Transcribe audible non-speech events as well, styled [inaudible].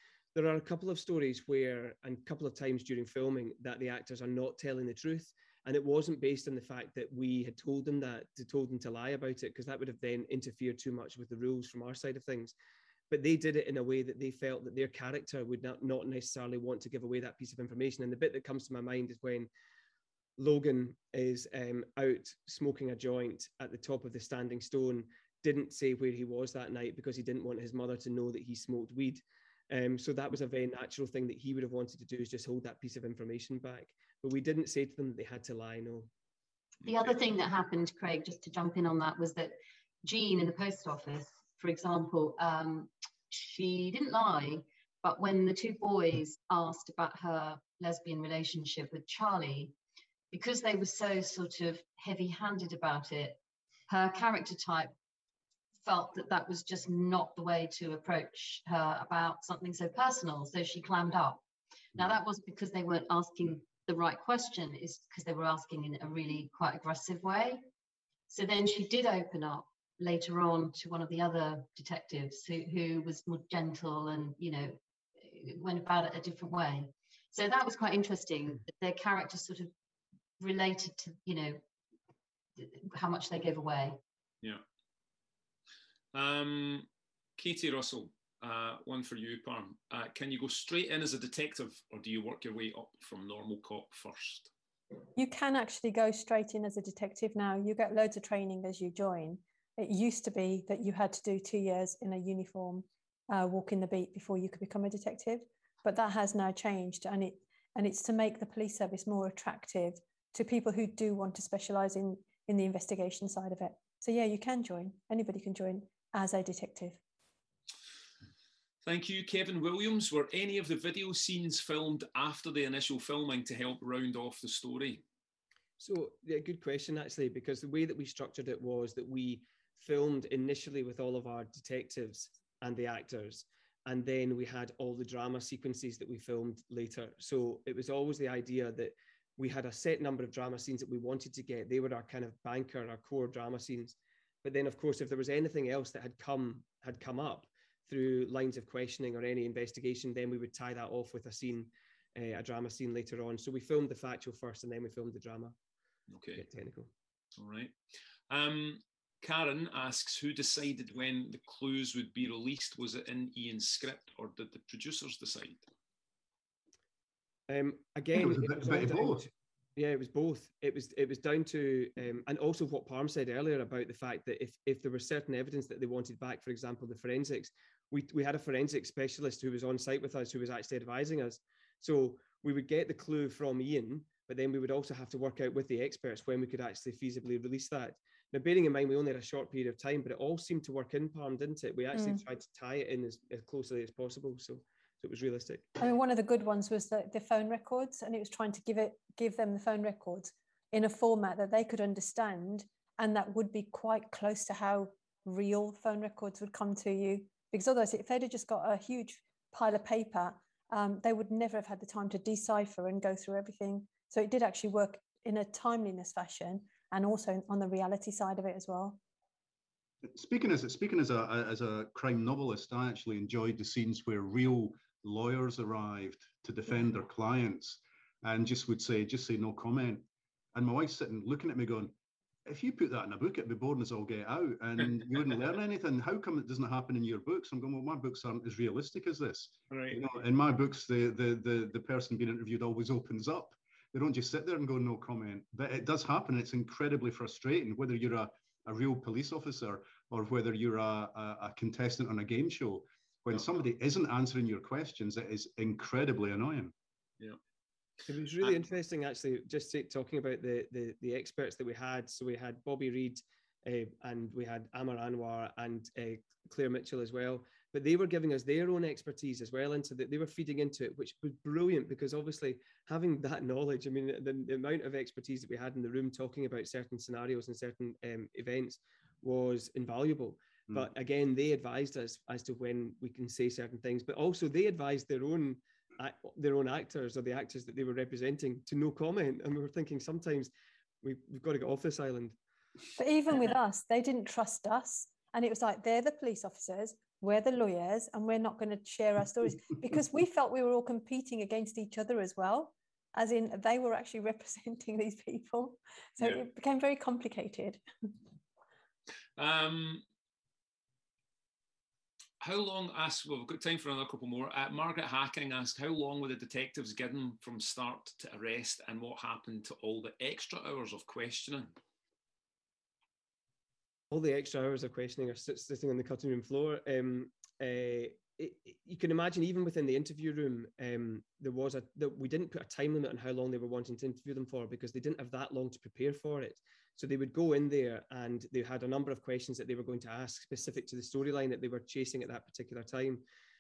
There are a couple of stories where, and a couple of times during filming, that the actors are not telling the truth, and it wasn't based on the fact that we had told them that to told them to lie about it, because that would have then interfered too much with the rules from our side of things. But they did it in a way that they felt that their character would not, not necessarily want to give away that piece of information. And the bit that comes to my mind is when Logan is um, out smoking a joint at the top of the Standing Stone, didn't say where he was that night because he didn't want his mother to know that he smoked weed. Um, so that was a very natural thing that he would have wanted to do is just hold that piece of information back. But we didn't say to them that they had to lie, no. The other thing that happened, Craig, just to jump in on that, was that Jean in the post office, for example, um, she didn't lie, but when the two boys asked about her lesbian relationship with Charlie, because they were so sort of heavy handed about it, her character type felt that that was just not the way to approach her about something so personal. So she clammed up. Now, that was because they weren't asking the right question, is because they were asking in a really quite aggressive way. So then she did open up later on to one of the other detectives who, who was more gentle and, you know, went about it a different way. So that was quite interesting. Hmm. Their characters sort of related to you know how much they give away. Yeah. Um, Katie Russell, uh, one for you, Parm. Uh, can you go straight in as a detective, or do you work your way up from normal cop first? You can actually go straight in as a detective now. You get loads of training as you join. It used to be that you had to do two years in a uniform, uh, walking the beat before you could become a detective, but that has now changed, and it and it's to make the police service more attractive to people who do want to specialize in in the investigation side of it. So yeah, you can join. Anybody can join as a detective. Thank you, Kevin Williams. Were any of the video scenes filmed after the initial filming to help round off the story? So, yeah, good question actually, because the way that we structured it was that we filmed initially with all of our detectives and the actors, and then we had all the drama sequences that we filmed later. So it was always the idea that we had a set number of drama scenes that we wanted to get. They were our kind of banker, our core drama scenes. But then, of course, if there was anything else that had come had come up through lines of questioning or any investigation, then we would tie that off with a scene, uh, a drama scene later on. So we filmed the factual first, and then we filmed the drama. Okay. Technical. All right. Um, Karen asks, who decided when the clues would be released? Was it in Ian's script, or did the producers decide? Um, again, it was, bit, it was both. To, yeah, it was both. It was it was down to um, and also what Parm said earlier about the fact that if if there was certain evidence that they wanted back, for example, the forensics, we we had a forensic specialist who was on site with us who was actually advising us. So we would get the clue from Ian, but then we would also have to work out with the experts when we could actually feasibly release that. Now, bearing in mind we only had a short period of time, but it all seemed to work in Parm, didn't it? We actually mm. tried to tie it in as, as closely as possible. So it was realistic. I mean, one of the good ones was the, the phone records, and it was trying to give it give them the phone records in a format that they could understand, and that would be quite close to how real phone records would come to you. Because otherwise, if they'd have just got a huge pile of paper, um, they would never have had the time to decipher and go through everything. So it did actually work in a timeliness fashion, and also on the reality side of it as well. Speaking as speaking as a as a crime novelist, I actually enjoyed the scenes where real lawyers arrived to defend their clients and just would say, just say no comment. And my wife's sitting looking at me going, if you put that in a book, it'd be boring as all get out and [laughs] you wouldn't learn anything. How come it doesn't happen in your books? I'm going, well, my books aren't as realistic as this. Right. You know, in my books, the, the, the, the person being interviewed always opens up. They don't just sit there and go, no comment. But it does happen. It's incredibly frustrating, whether you're a, a real police officer or whether you're a, a, a contestant on a game show when somebody isn't answering your questions, it is incredibly annoying. Yeah. It was really interesting, actually, just talking about the, the, the experts that we had. So we had Bobby Reid, uh, and we had Amar Anwar and uh, Claire Mitchell as well. But they were giving us their own expertise as well into that. They were feeding into it, which was brilliant because obviously having that [laughs] knowledge, I mean, the, the amount of expertise that we had in the room talking about certain scenarios and certain um, events was invaluable. Mm. But again, they advised us as to when we can say certain things, but also they advised their own their own actors or the actors that they were representing to no comment. And we were thinking sometimes we, we've got to get off this island. But even with us, they didn't trust us. And it was like, they're the police officers, we're the lawyers, and we're not going to share our stories [laughs] because we felt we were all competing against each other as well. As in, they were actually [laughs] representing these people. So yeah. it became very complicated. Um, how long asked well we've got time for another couple more uh, margaret hacking asked how long were the detectives given from start to arrest and what happened to all the extra hours of questioning? All the extra hours of questioning are sitting on the cutting room floor. Um, uh, can imagine even within the interview room um, there was a that we didn't put a time limit on how long they were wanting to interview them for because they didn't have that long to prepare for it so they would go in there and they had a number of questions that they were going to ask specific to the storyline that they were chasing at that particular time.